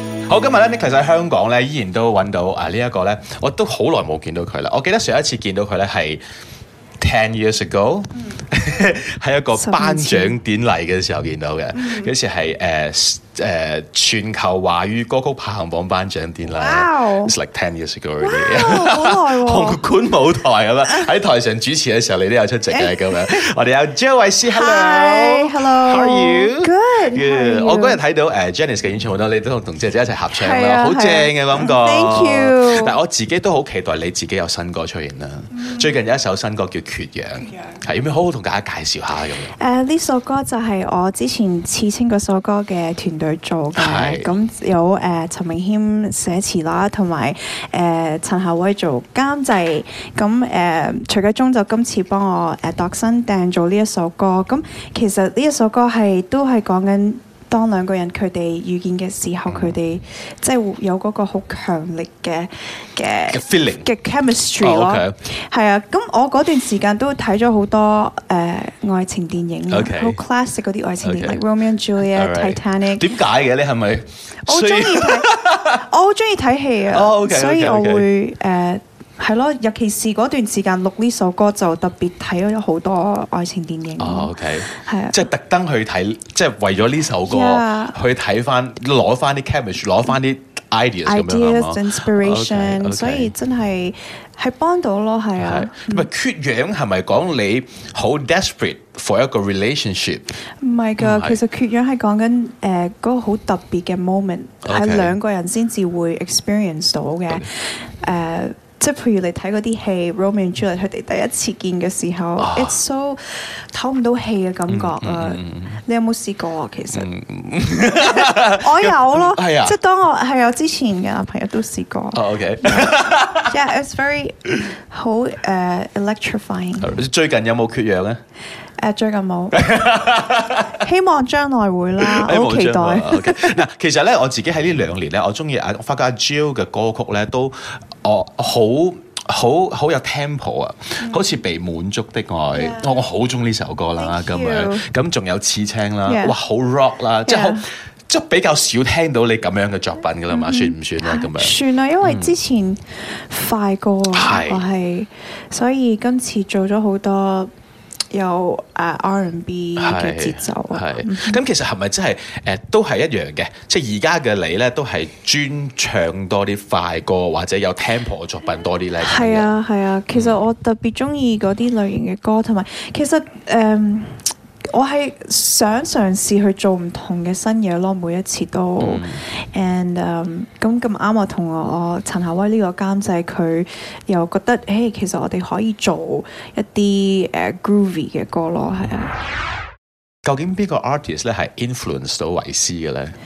好，今日咧 Nicholas 喺香港咧，依然都揾到啊呢一、個咧，我都好耐冇見到佢啦。我記得上一次見到佢咧係 ten years ago，喺、一個十頒年獎前典禮嘅時候見到嘅，嗰次係誒誒全球華語歌曲排行榜頒獎典禮 Wow It's like ten years ago already。好耐紅喎，館舞台咁 樣喺台上主持嘅時候，你都有出席嘅咁樣。我哋有 Jo 慧思哎 hello ，hello，hello，how are you？ Good， Good how are you？我嗰日睇到誒 Janice 嘅演唱會啦，你都同姐姐一齊合唱係啦，啊好正嘅感覺。 Thank you Mm 但係我自己都好期待你自己有新歌出現啦。最近有一首新歌叫《缺氧》，係有冇好好同大家介紹下咁樣？誒呢首歌就係我之前刺青嗰首歌嘅團隊做係嘅，咁有誒陳明軒寫詞啦，同埋誒陳夏威做監製，咁誒徐繼忠就今次幫我誒度身訂做呢一首歌，咁其實呢一首歌係都係講緊。當兩個人佢哋遇見嘅時嗯候，佢哋即係有嗰個好強力嘅嘅嘅 feeling 嘅 chemistry 哦咯。 ，OK 係啊，咁我嗰段時間都睇咗好多誒、呃、愛情電影啊 OK 好 classic 嗰啲愛情電影 OK ，like Romeo and Juliet、 Alright Titanic。點解嘅？你係咪我中雖意 睇，我好中意睇戲啊哦，OK，OK，OK 所以我會誒係咯，尤其是嗰段時間錄呢首歌就特別睇咗好多愛情電影。哦，OK，嗯係啊即係特登去睇，即係為咗呢首歌 Yeah 去睇翻，攞翻啲 chemistry，攞翻啲 ideas 咁樣 ideas 係嘛 inspiration，、 OK，OK 所以真係係幫到咯，係啊係。唔係缺氧係咪講你好 desperate for 一個 relationship？唔係唔㗎，係其實缺氧係講緊誒嗰個好特別嘅 moment， OK 係兩個人先至會 experience 到嘅。誒、即係譬如你睇嗰啲戲《Romeo and Juliet》，佢哋第一次見嘅時候、啊嗯 i t s so 唞唔到氣嘅感覺啊！你有冇試過啊？其實、 我有咯， 係啊即係當我係我之前嘅男朋友都試過。哦，OK。 Yeah，it's very 好誒、electrifying。 最近有冇缺氧啊咧？誒、最近 冇，希望將來會啦，哎我好期冇待張。啊 OK 嗱，其實咧我自己喺呢兩年咧，我中意啊，我發覺阿 Jill 嘅歌曲咧都我好。好好有 tempo 啊，好似被滿足的愛嗯 Yeah，我我好中意呢首歌啦，咁 Thank you 樣咁仲有刺青啦 Yeah 哇好 rock 啦，即係好 Yeah 嗯即係比較少聽到你咁樣嘅作品噶啦嘛，算唔算咧咁樣？嗯啊算啦，因為之前快過啊係，我係，所以今次做咗好多有啊誒 R&B 嘅節奏啊。係咁其實係咪真係誒都係一樣嘅？即係而家嘅你咧都係專唱多啲快歌或者有 tempo 嘅作品多啲咧？咁樣嗯係啊，係啊，其實我特別中意嗰啲類型嘅歌，同埋其實誒、嗯我係想嘗試去做唔同嘅新嘢咯，每一次都。and 嗯咁咁啱我同我我陳夏威呢個監製，佢又覺得誒、欸其實我哋可以做一啲誒、呃 groovy 嘅歌咯，係啊。嗯究竟邊個 artist 咧係 influence 到維斯嘅咧？